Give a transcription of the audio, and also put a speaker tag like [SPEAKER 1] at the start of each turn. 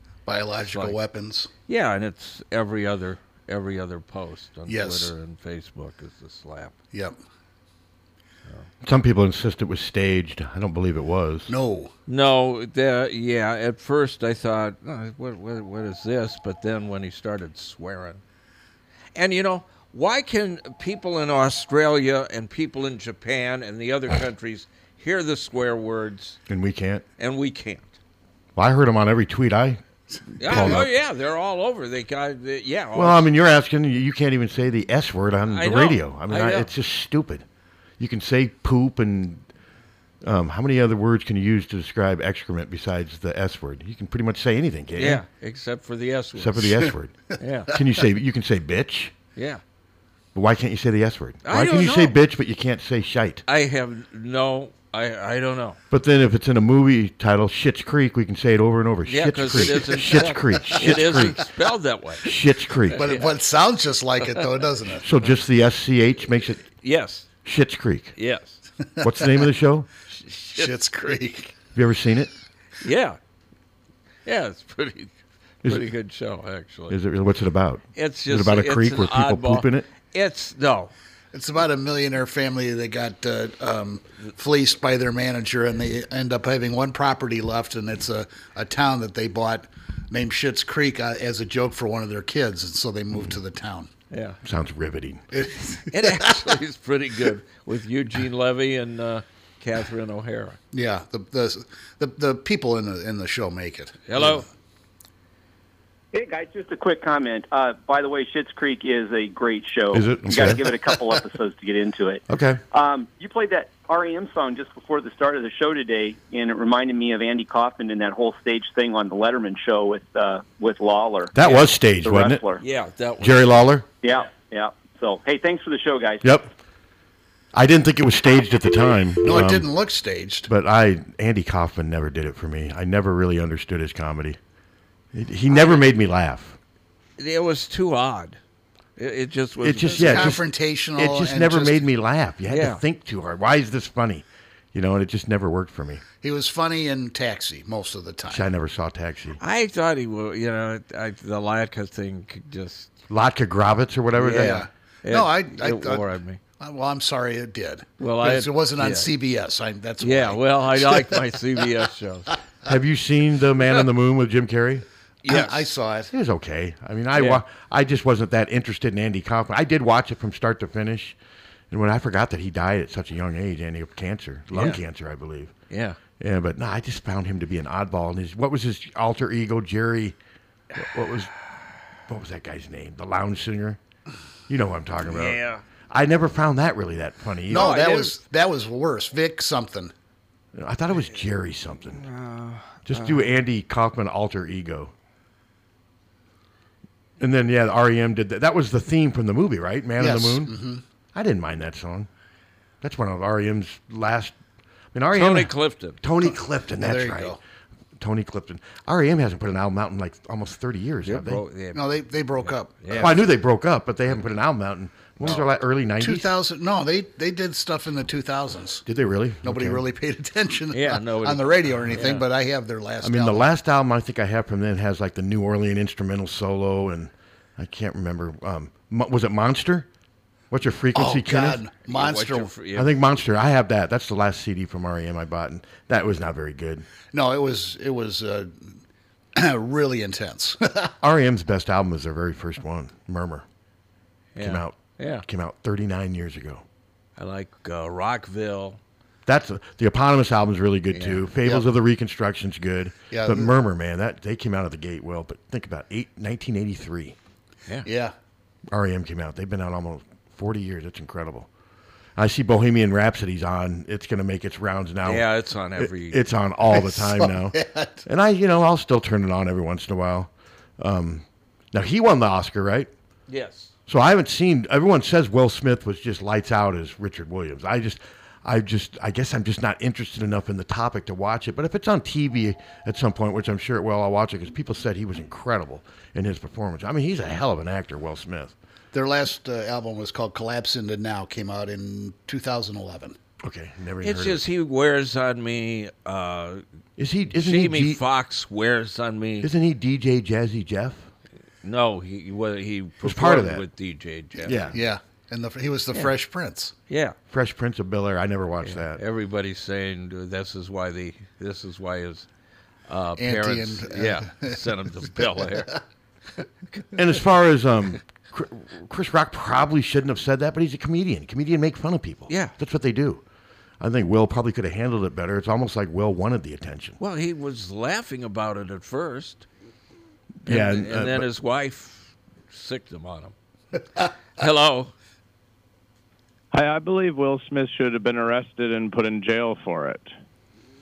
[SPEAKER 1] Biological
[SPEAKER 2] Like-
[SPEAKER 1] weapons.
[SPEAKER 2] yeah, and it's every other every other post on
[SPEAKER 1] Yes.
[SPEAKER 2] Twitter and Facebook is the slap.
[SPEAKER 1] Yep.
[SPEAKER 3] Some people insist it was staged. I don't believe it was.
[SPEAKER 1] No.
[SPEAKER 2] No, the, yeah. At first, I thought, "Oh, what, what, what is this? But then, when he started swearing, and you know, why can people in Australia and people in Japan and the other countries hear the swear words
[SPEAKER 3] And we can't.
[SPEAKER 2] and we can't?
[SPEAKER 3] Well, I heard him on every tweet. I
[SPEAKER 2] Yeah,
[SPEAKER 3] Called
[SPEAKER 2] oh
[SPEAKER 3] up.
[SPEAKER 2] yeah, they're all over. They got the, yeah.
[SPEAKER 3] well, I mean, you're asking. you- You can't even say the S word on
[SPEAKER 2] I
[SPEAKER 3] the
[SPEAKER 2] know.
[SPEAKER 3] radio. I mean,
[SPEAKER 2] I
[SPEAKER 3] I
[SPEAKER 2] know.
[SPEAKER 3] it's just stupid. You can say poop and um, how many other words can you use to describe excrement besides the S word? You can pretty much say anything, can't
[SPEAKER 2] yeah,
[SPEAKER 3] you?
[SPEAKER 2] except for the S word.
[SPEAKER 3] Except for the S word.
[SPEAKER 2] yeah,
[SPEAKER 3] Can you say? You can say bitch.
[SPEAKER 2] yeah.
[SPEAKER 3] But why can't you say the S word?
[SPEAKER 2] I
[SPEAKER 3] Why can
[SPEAKER 2] don't
[SPEAKER 3] you say
[SPEAKER 2] know.
[SPEAKER 3] bitch but you can't say shite?
[SPEAKER 2] I have no. I I don't know.
[SPEAKER 3] But then if it's in a movie title, Shit's Creek, we can say it over and over. Shit's
[SPEAKER 2] Yeah, because it
[SPEAKER 3] Creek.
[SPEAKER 2] isn't.
[SPEAKER 3] Shit's Creek.
[SPEAKER 2] It
[SPEAKER 3] Shit's Creek.
[SPEAKER 2] isn't spelled that way.
[SPEAKER 3] Shit's Creek.
[SPEAKER 1] But it, but it sounds just like it though, doesn't it?
[SPEAKER 3] So just the SCH makes it
[SPEAKER 2] Yes.
[SPEAKER 3] Shit's Creek.
[SPEAKER 2] Yes.
[SPEAKER 3] What's the name of the show?
[SPEAKER 1] Shit's Creek.
[SPEAKER 3] Have you ever seen it?
[SPEAKER 2] Yeah. Yeah, it's pretty
[SPEAKER 3] Is
[SPEAKER 2] pretty
[SPEAKER 3] it-
[SPEAKER 2] good show actually.
[SPEAKER 3] Is it what's it about?
[SPEAKER 2] it's
[SPEAKER 3] is
[SPEAKER 2] just
[SPEAKER 3] it about a
[SPEAKER 2] it's
[SPEAKER 3] creek
[SPEAKER 2] an
[SPEAKER 3] where people
[SPEAKER 2] oddball-
[SPEAKER 3] poop in it?
[SPEAKER 2] It's no.
[SPEAKER 1] It's about a millionaire family that got uh, um, fleeced by their manager, and they end up having one property left, and it's a, a town that they bought named Shit's Creek uh, as a joke for one of their kids, and so they moved to the town.
[SPEAKER 2] Yeah.
[SPEAKER 3] Sounds riveting.
[SPEAKER 2] It actually is pretty good with Eugene Levy and uh, Catherine O'Hara.
[SPEAKER 1] Yeah, the the the, the people in the in the show make it.
[SPEAKER 2] Hello.
[SPEAKER 4] Hey guys, just a quick comment. Uh, by the way, Schitt's Creek is a great show.
[SPEAKER 3] Is it?
[SPEAKER 4] You got to
[SPEAKER 3] Okay.
[SPEAKER 4] give it a couple episodes to get into it.
[SPEAKER 3] Okay.
[SPEAKER 4] Um, you played that REM song just before the start of the show today, and it reminded me of Andy Kaufman and that whole stage thing on the Letterman Show with uh, with Lawler,
[SPEAKER 3] That was staged,
[SPEAKER 4] the
[SPEAKER 3] wasn't it?
[SPEAKER 4] wrestler.
[SPEAKER 2] Yeah, that was
[SPEAKER 3] Jerry Lawler?
[SPEAKER 4] Yeah, yeah. So hey, thanks for the show, guys.
[SPEAKER 3] Yep. I didn't think it was staged at the time.
[SPEAKER 1] No, it
[SPEAKER 3] um,
[SPEAKER 1] didn't look staged.
[SPEAKER 3] But I Andy Kaufman never did it for me. I never really understood his comedy. It, he never made me laugh.
[SPEAKER 2] it was too odd. It, it just was
[SPEAKER 3] It just yeah, it just-
[SPEAKER 1] confrontational
[SPEAKER 3] It just
[SPEAKER 1] and
[SPEAKER 3] never
[SPEAKER 1] just-
[SPEAKER 3] made me laugh. You had
[SPEAKER 2] Yeah.
[SPEAKER 3] to think too hard. Why is this funny? You know, and it just never worked for me.
[SPEAKER 1] He was funny in Taxi most of the
[SPEAKER 3] I
[SPEAKER 1] time.
[SPEAKER 3] never saw Taxi.
[SPEAKER 2] I thought he would, you know, I, the Latka thing could just
[SPEAKER 3] Latka Gravitz or whatever. that-
[SPEAKER 1] Yeah.
[SPEAKER 2] it,
[SPEAKER 1] no, I I
[SPEAKER 2] it
[SPEAKER 1] thought-
[SPEAKER 2] wore on me.
[SPEAKER 1] Uh, Well, I'm sorry it did.
[SPEAKER 2] Well, I-
[SPEAKER 1] Because it wasn't on
[SPEAKER 2] yeah.
[SPEAKER 1] CBS. I, that's
[SPEAKER 2] Yeah,
[SPEAKER 1] why.
[SPEAKER 2] well, I like my CBS shows.
[SPEAKER 3] Have you seen The Man on the Moon with Jim Carrey?
[SPEAKER 1] Yeah, I saw it.
[SPEAKER 3] It was okay. I mean, I
[SPEAKER 2] Yeah.
[SPEAKER 3] wa- I just wasn't that interested in Andy Kaufman. I did watch it from start to finish, and when I forgot that he died at such a young age, Andy of cancer, lung
[SPEAKER 2] Yeah.
[SPEAKER 3] cancer, I believe.
[SPEAKER 2] Yeah.
[SPEAKER 3] Yeah, but no, I just found him to be an oddball. And his what was his alter ego, Jerry? What, what was what was that guy's name? The lounge singer. You know what I'm talking about.
[SPEAKER 2] Yeah.
[SPEAKER 3] I never found that really that funny. either.
[SPEAKER 1] No, that was that was worse. Vic something.
[SPEAKER 3] I thought it was Jerry something. Just
[SPEAKER 1] Uh,
[SPEAKER 3] do Andy Kaufman alter ego. And then yeah, the REM did that. That was the theme from the movie, right? Man
[SPEAKER 1] Yes,
[SPEAKER 3] on the Moon.
[SPEAKER 1] mhm.
[SPEAKER 3] I didn't mind that song. That's one of REM's last. I mean, REM.
[SPEAKER 2] Tony Clifton.
[SPEAKER 3] Tony Clifton.
[SPEAKER 1] Well,
[SPEAKER 3] That's
[SPEAKER 1] there you
[SPEAKER 3] right.
[SPEAKER 1] go.
[SPEAKER 3] Tony Clifton. REM hasn't put an album out in like almost thirty years, have they?
[SPEAKER 1] No, they they broke up.
[SPEAKER 3] Well, Oh, I knew they broke up, but they haven't put an album out in when was their la- early
[SPEAKER 1] Two
[SPEAKER 3] nineties?
[SPEAKER 1] thousand? No, they they did stuff in the two thousands.
[SPEAKER 3] Did they really?
[SPEAKER 1] Nobody
[SPEAKER 3] Okay.
[SPEAKER 1] really paid attention.
[SPEAKER 2] Yeah,
[SPEAKER 1] on,
[SPEAKER 2] nobody-
[SPEAKER 1] on the radio or anything.
[SPEAKER 2] yeah.
[SPEAKER 1] But I have their last.
[SPEAKER 3] I mean,
[SPEAKER 1] album.
[SPEAKER 3] the last album I think I have from then has like the New Orleans instrumental solo, and I can't remember. Um, Mo- was it Monster? What's your frequency,
[SPEAKER 1] Oh,
[SPEAKER 3] Kenneth?
[SPEAKER 1] God. Monster.
[SPEAKER 3] I think Monster. I have that. That's the last CD from REM I bought, and that was not very good.
[SPEAKER 1] No, it was it was uh, really intense.
[SPEAKER 3] REM's E best album was their very first one, Murmur. Came
[SPEAKER 2] Yeah.
[SPEAKER 3] out.
[SPEAKER 2] Yeah.
[SPEAKER 3] Came out 39 years ago.
[SPEAKER 2] I like uh, Rockville.
[SPEAKER 3] That's the eponymous album's really good too. Fables
[SPEAKER 1] Yep.
[SPEAKER 3] of the Reconstruction's good.
[SPEAKER 1] Yeah.
[SPEAKER 3] But Murmur, man, that they came out of the gate well. But think about eight, 1983.
[SPEAKER 1] yeah.
[SPEAKER 3] REM E came out. They've been out almost 40 years. It's incredible. I see Bohemian Rhapsody's on. It's going to make its rounds now.
[SPEAKER 2] Yeah, it's on
[SPEAKER 3] It-
[SPEAKER 2] every-
[SPEAKER 3] it's on all the
[SPEAKER 1] saw
[SPEAKER 3] time now. And I, you know, I'll still turn it on every once in a while. Um, now he won the Oscar, right?
[SPEAKER 2] Yes.
[SPEAKER 3] So I haven't seen. Everyone says Will Smith was just lights out as Richard Williams. I just, I just, I guess I'm just not interested enough in the topic to watch it. But if it's on TV at some point, which I'm sure it will, I'll watch it because people said he was incredible in his performance. I mean, he's a hell of an actor, Will Smith.
[SPEAKER 1] Their last uh, album was called Collapse into Now. Came out in 2011.
[SPEAKER 3] Okay, never. even
[SPEAKER 2] It's
[SPEAKER 3] heard of
[SPEAKER 2] just he wears on me. Uh,
[SPEAKER 3] Is he? Isn't he?
[SPEAKER 2] Jamie
[SPEAKER 3] D-
[SPEAKER 2] Fox wears on me.
[SPEAKER 3] isn't he DJ Jazzy Jeff?
[SPEAKER 2] no, he was he
[SPEAKER 3] was part of
[SPEAKER 2] performed
[SPEAKER 3] that.
[SPEAKER 2] with DJ Jeff.
[SPEAKER 1] Yeah, and the, he was the Fresh Prince.
[SPEAKER 2] yeah.
[SPEAKER 3] Fresh Prince of Bel Air. I never watched that.
[SPEAKER 2] Everybody's saying this is why the this is why his uh,
[SPEAKER 1] Auntie
[SPEAKER 2] parents
[SPEAKER 1] and-
[SPEAKER 2] yeah
[SPEAKER 3] uh,
[SPEAKER 2] sent him to Bel Air.
[SPEAKER 3] And as far as um, Cr- Chris Rock probably shouldn't have said that, but he's a comedian. Comedian make fun of people.
[SPEAKER 2] Yeah.
[SPEAKER 3] that's what they do. I think Will probably could have handled it better. It's almost like Will wanted the attention.
[SPEAKER 2] Well, he was laughing about it at first.
[SPEAKER 3] yeah,
[SPEAKER 2] and,
[SPEAKER 3] uh,
[SPEAKER 2] and then
[SPEAKER 3] but-
[SPEAKER 2] his wife sicked him on him. Hello.
[SPEAKER 5] I, I believe Will Smith should have been arrested and put in jail for it.